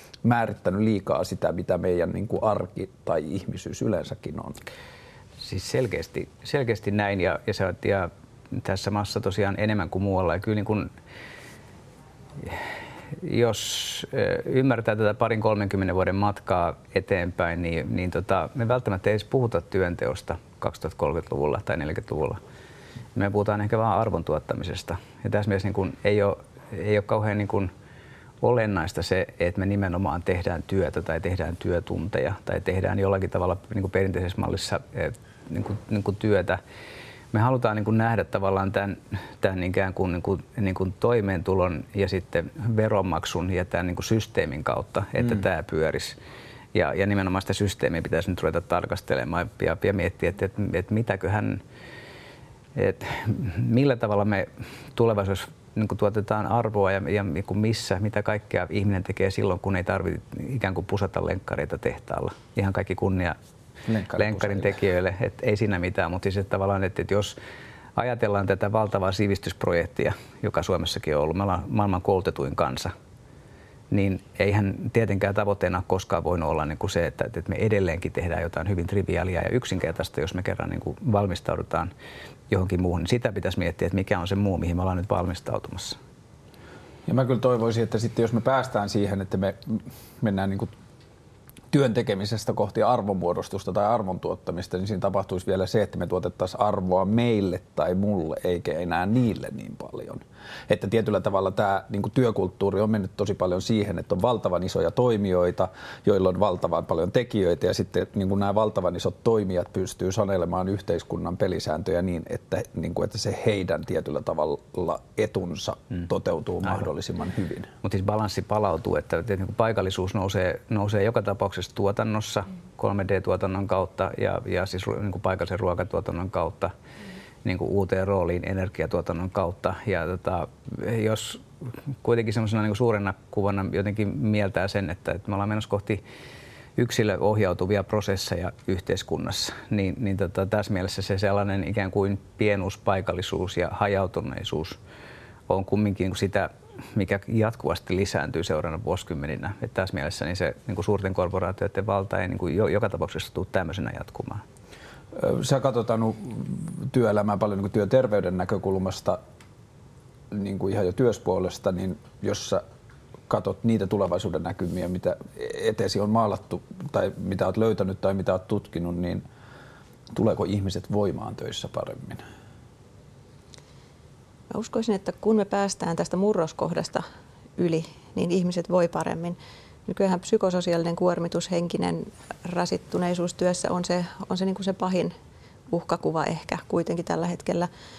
määrittänyt liikaa sitä, mitä meidän niin kuin arki tai ihmisyys yleensäkin on? Siis selkeästi, selkeästi näin ja, ja, ja tässä maassa tosiaan enemmän kuin muualla. Ja kyllä niin kuin, jos ymmärtää tätä parin 30 vuoden matkaa eteenpäin, niin, niin tota, me välttämättä ei edes puhuta työnteosta 2030-luvulla tai 40-luvulla. Me puhutaan ehkä vain arvon tuottamisesta. Ja tässä mielessä niin kun ei, ole, ei ole kauhean niin kun olennaista se, että me nimenomaan tehdään työtä tai tehdään työtunteja tai tehdään jollakin tavalla niin kuin perinteisessä mallissa niin kuin, niin kuin työtä me halutaan niin kuin nähdä tavallaan tämän, tämän ikään kuin, niin kuin, niin kuin toimeentulon ja sitten veronmaksun ja tämän niin kuin systeemin kautta, että mm. tämä pyörisi. Ja, ja nimenomaan sitä systeemiä pitäisi nyt ruveta tarkastelemaan ja, ja miettiä, että, että, että mitäköhän, että millä tavalla me tulevaisuudessa niin kuin tuotetaan arvoa ja, ja niin kuin missä, mitä kaikkea ihminen tekee silloin, kun ei tarvitse ikään kuin pusata lenkkareita tehtaalla. Ihan kaikki kunnia lenkkarin tekijöille, että ei siinä mitään, mutta siis että tavallaan, että, että jos ajatellaan tätä valtavaa sivistysprojektia, joka Suomessakin on ollut, me ollaan maailman koulutetuin kansa, niin eihän tietenkään tavoitteena koskaan voinut olla niin kuin se, että, että me edelleenkin tehdään jotain hyvin triviaalia ja yksinkertaista, jos me kerran niin kuin valmistaudutaan johonkin muuhun. Niin sitä pitäisi miettiä, että mikä on se muu, mihin me ollaan nyt valmistautumassa. Ja mä kyllä toivoisin, että sitten jos me päästään siihen, että me mennään niin kuin työn tekemisestä kohti arvonmuodostusta tai arvon tuottamista, niin siinä tapahtuisi vielä se, että me tuotettaisiin arvoa meille tai mulle, eikä enää niille niin paljon. Että tietyllä tavalla tämä niin kuin työkulttuuri on mennyt tosi paljon siihen, että on valtavan isoja toimijoita, joilla on valtavan paljon tekijöitä ja sitten niin kuin nämä valtavan isot toimijat pystyy sanelemaan yhteiskunnan pelisääntöjä niin, että, niin kuin, että se heidän tietyllä tavalla etunsa mm. toteutuu Aivan. mahdollisimman hyvin. Mutta siis balanssi palautuu, että, että niin paikallisuus nousee, nousee joka tapauksessa tuotannossa, 3D-tuotannon kautta ja, ja siis niin kuin paikallisen ruokatuotannon kautta niin kuin uuteen rooliin energiatuotannon kautta. Ja tota, jos kuitenkin semmoisena niin suurena kuvana jotenkin mieltää sen, että, että me ollaan menossa kohti yksilöohjautuvia prosesseja yhteiskunnassa, niin, niin tota, tässä mielessä se sellainen ikään kuin pienuus, paikallisuus ja hajautuneisuus on kumminkin sitä, mikä jatkuvasti lisääntyy seuraavana vuosikymmeninä. Että tässä mielessä niin se niin kuin suurten korporaatioiden valta ei niin kuin jo, joka tapauksessa tule tämmöisenä jatkumaan. Sä katsotaan työelämää paljon niin kuin työterveyden näkökulmasta niin kuin ihan jo työspuolesta, niin jos sä katot niitä tulevaisuuden näkymiä, mitä eteesi on maalattu tai mitä olet löytänyt tai mitä olet tutkinut, niin tuleeko ihmiset voimaan töissä paremmin? Mä uskoisin, että kun me päästään tästä murroskohdasta yli, niin ihmiset voi paremmin. Nykyään psykososiaalinen kuormitus, henkinen rasittuneisuus työssä on se, on se, niin kuin se pahin uhkakuva ehkä kuitenkin tällä hetkellä.